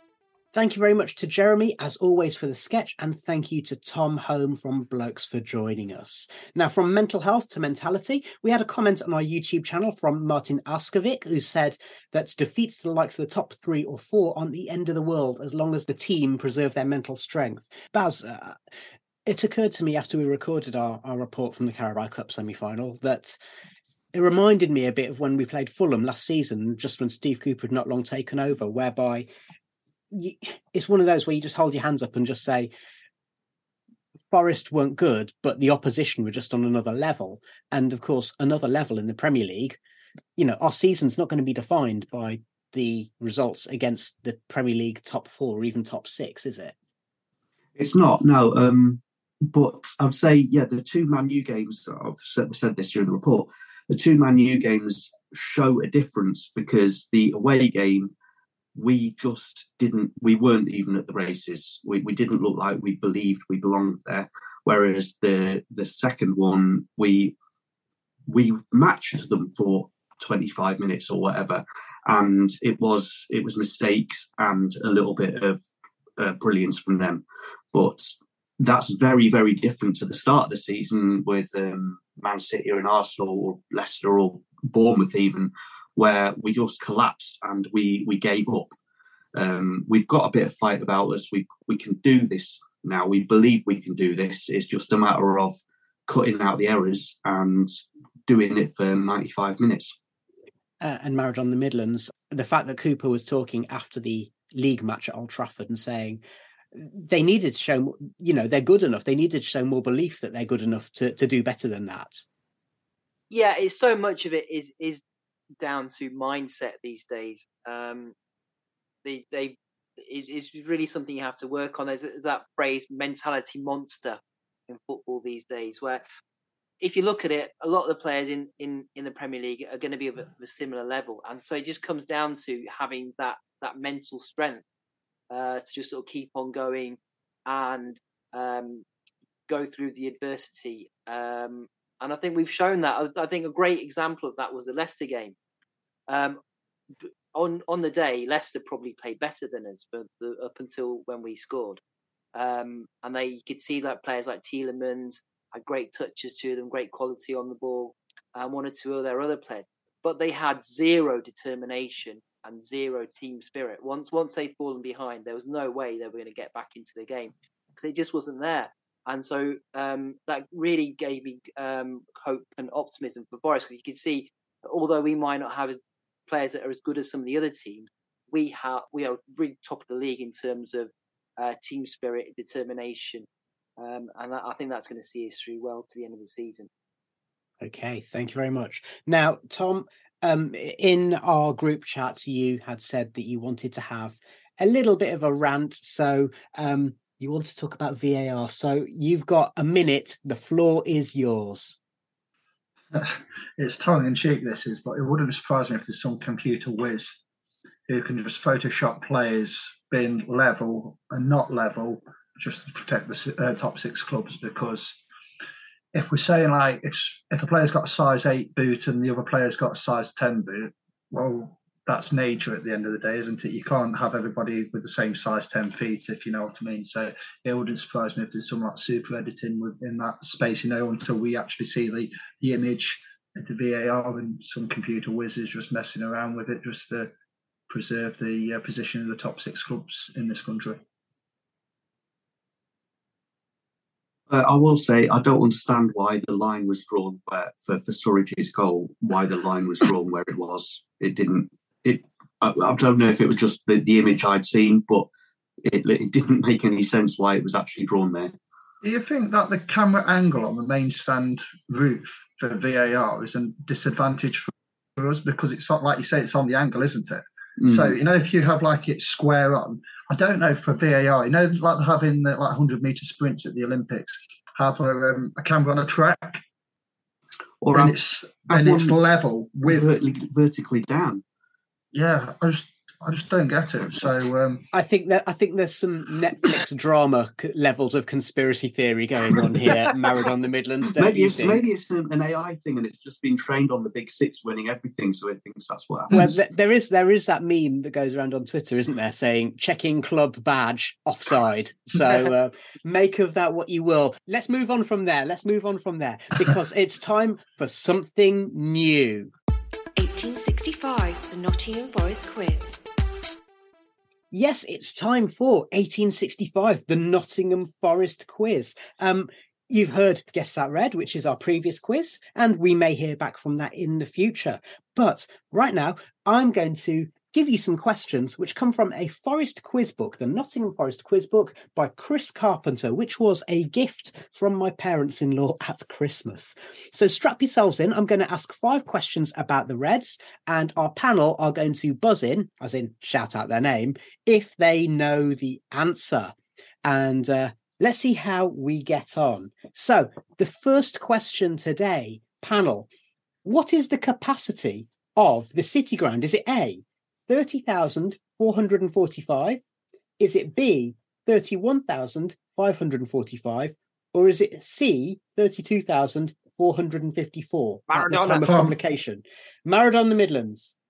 Thank you very much to Jeremy, as always, for the sketch, and thank you to Tom Home from Blokes for joining us. Now, from mental health to mentality, we had a comment on our YouTube channel from Martin Askovic, who said that defeats to the likes of the top three or four aren't the end of the world as long as the team preserve their mental strength. Baz, uh, it occurred to me after we recorded our, our report from the Carabao Cup semi final that it reminded me a bit of when we played Fulham last season, just when Steve Cooper had not long taken over, whereby it's one of those where you just hold your hands up and just say Forest weren't good, but the opposition were just on another level. And of course, another level in the Premier League. You know, our season's not going to be defined by the results against the Premier League top four or even top six, is it? It's not, no. Um, but I'd say, yeah, the two Man U games, I've said this during the report, the two Man U games show a difference because the away game we just didn't we weren't even at the races. We, we didn't look like we believed we belonged there. Whereas the the second one we we matched them for 25 minutes or whatever. And it was it was mistakes and a little bit of uh, brilliance from them. But that's very very different to the start of the season with um, man city or arsenal or leicester or bournemouth even where we just collapsed and we we gave up. Um, we've got a bit of fight about us. We we can do this now. We believe we can do this. It's just a matter of cutting out the errors and doing it for 95 minutes. Uh, and Maradona the Midlands, the fact that Cooper was talking after the league match at Old Trafford and saying they needed to show, you know, they're good enough. They needed to show more belief that they're good enough to to do better than that. Yeah, it's so much of it is is down to mindset these days. Um, they they it's really something you have to work on. There's, there's that phrase "mentality monster" in football these days, where if you look at it, a lot of the players in in in the Premier League are going to be of a, of a similar level, and so it just comes down to having that that mental strength uh, to just sort of keep on going and um, go through the adversity um, and I think we've shown that. I, think a great example of that was the Leicester game. Um, on on the day, Leicester probably played better than us, but the, up until when we scored, um, and they you could see that players like Tielemans had great touches to them, great quality on the ball, and one or two of their other players, but they had zero determination and zero team spirit. Once once they'd fallen behind, there was no way they were going to get back into the game because it just wasn't there. And so um, that really gave me um, hope and optimism for Forest because you can see, although we might not have players that are as good as some of the other teams, we have we are really top of the league in terms of uh, team spirit, determination, um, and I think that's going to see us through well to the end of the season. Okay, thank you very much. Now, Tom, um, in our group chat, you had said that you wanted to have a little bit of a rant. So, um, you want to talk about VAR. So you've got a minute. The floor is yours. It's tongue in cheek, this is, but it wouldn't surprise me if there's some computer whiz who can just Photoshop players being level and not level just to protect the uh, top six clubs. Because if we're saying like if if a player's got a size eight boot and the other player's got a size ten boot, well, that's nature at the end of the day, isn't it? You can't have everybody with the same size 10 feet, if you know what I mean. So it wouldn't surprise me if there's some like super editing within that space, you know, until we actually see the, the image at the VAR and some computer whizzes just messing around with it just to preserve the uh, position of the top six clubs in this country. Uh, I will say I don't understand why the line was drawn where for for Surridge's goal. Why the line was drawn where it was. It didn't it I, I, don't know if it was just the, the image I'd seen, but it, it didn't make any sense why it was actually drawn there. Do you think that the camera angle on the main stand roof for VAR is a disadvantage for us because it's not like you say it's on the angle, isn't it? Mm. So you know if you have like it square on, I don't know for VAR. You know like having the like hundred meter sprints at the Olympics, have a, um, a camera on a track, or and have, it's have and it's level with vertically, vertically down yeah, I just I just don't get it. So um, I think that I think there's some Netflix drama c- levels of conspiracy theory going on here. Maradona the Midlands, don't maybe you it's think? maybe it's an, an AI thing and it's just been trained on the big six winning everything, so it thinks that's what happens. Well, th- there is there is that meme that goes around on Twitter, isn't there, saying checking club badge offside. So uh, make of that what you will. Let's move on from there. Let's move on from there because it's time for something new. 1865, the Nottingham Forest quiz. Yes, it's time for 1865, the Nottingham Forest quiz. Um, you've heard Guess That Red, which is our previous quiz, and we may hear back from that in the future. But right now, I'm going to give you some questions which come from a Forest quiz book, the Nottingham Forest quiz book by Chris Carpenter, which was a gift from my parents in law at Christmas. So strap yourselves in. I'm going to ask five questions about the Reds, and our panel are going to buzz in, as in shout out their name, if they know the answer. And uh, let's see how we get on. So, the first question today, panel what is the capacity of the City Ground? Is it A, 30,445? Is it B, 31,545? Or is it C, 32,454 at the time of Tom. publication? Maradona Midlands.